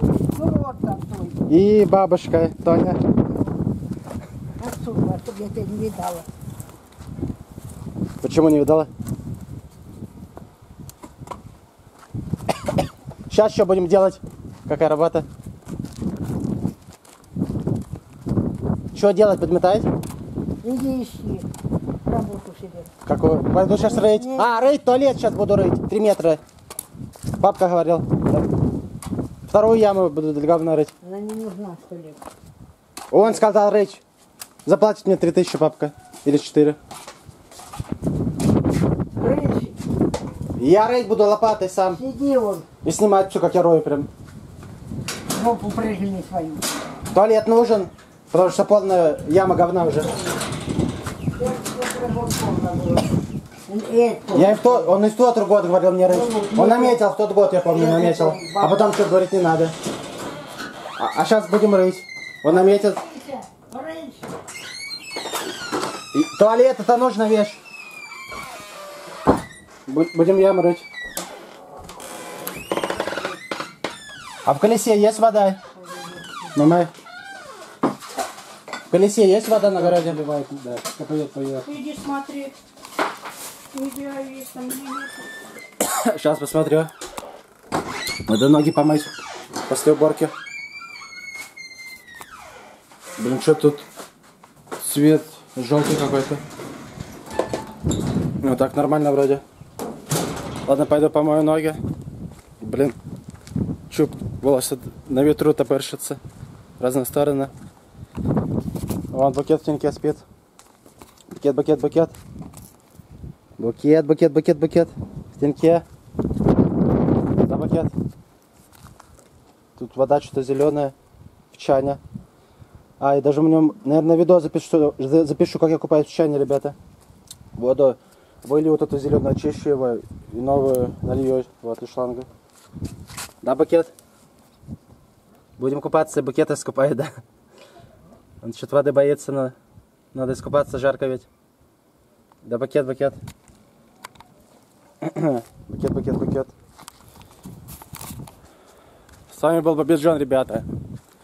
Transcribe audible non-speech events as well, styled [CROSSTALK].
И бабушка Тоня. Отсюда, чтобы я тебя не видала. Почему не видала? [COUGHS] Сейчас что будем делать? Какая работа? Что делать, подметать? Иди ищи работу себе. Какую? Пойду сейчас рыть. А, рыть туалет сейчас буду рыть. Три метра. Папка говорил. Вторую яму буду для говна рыть. Она не нужна, что ли. Он сказал рыть. Заплатит мне три тысячи, папка. Или четыре. Рысь, Я рыть буду лопатой сам. сиди вон, И снимать все, как я рою прям. жопу прыгни свою. Туалет нужен, потому что полная яма говна уже. Это, Я и в тот, он и в тот год говорил мне рыть. Он наметил в тот год, я помню, наметил. А потом что говорить не надо. А, сейчас будем рыть. Он наметил. Рысь, И туалет это нужная вещь. Бу- Будем яму рыть. А в колесе есть вода? Мама? В колесе есть вода на городе? Бывает, да. Поет, поет. Иди смотри. Сейчас посмотрю. Надо ноги помыть после уборки. Блин, что тут цвет желтый какой-то. Ну так нормально вроде. Ладно, пойду помою ноги. Блин, чуп, волосы на ветру топорщатся разные стороны. Вон букет в теньке спит. Букет, букет, букет. Букет, букет, букет, букет. В теньке. Да, букет. Тут вода что-то зеленая в чане. А, и даже в нем, наверное, видео запишу, за- запишу, как я купаюсь в чане, ребята. Воду вылью вот эту зеленую, очищу его и новую налью вот из шланга. Да, букет? Будем купаться, букет искупает, [LAUGHS] да? Он что-то воды боится, но надо искупаться, жарко ведь. Да, букет, букет. [CLEARS THROAT] Букет, букет, букет. С вами был Бабиджон, ребята.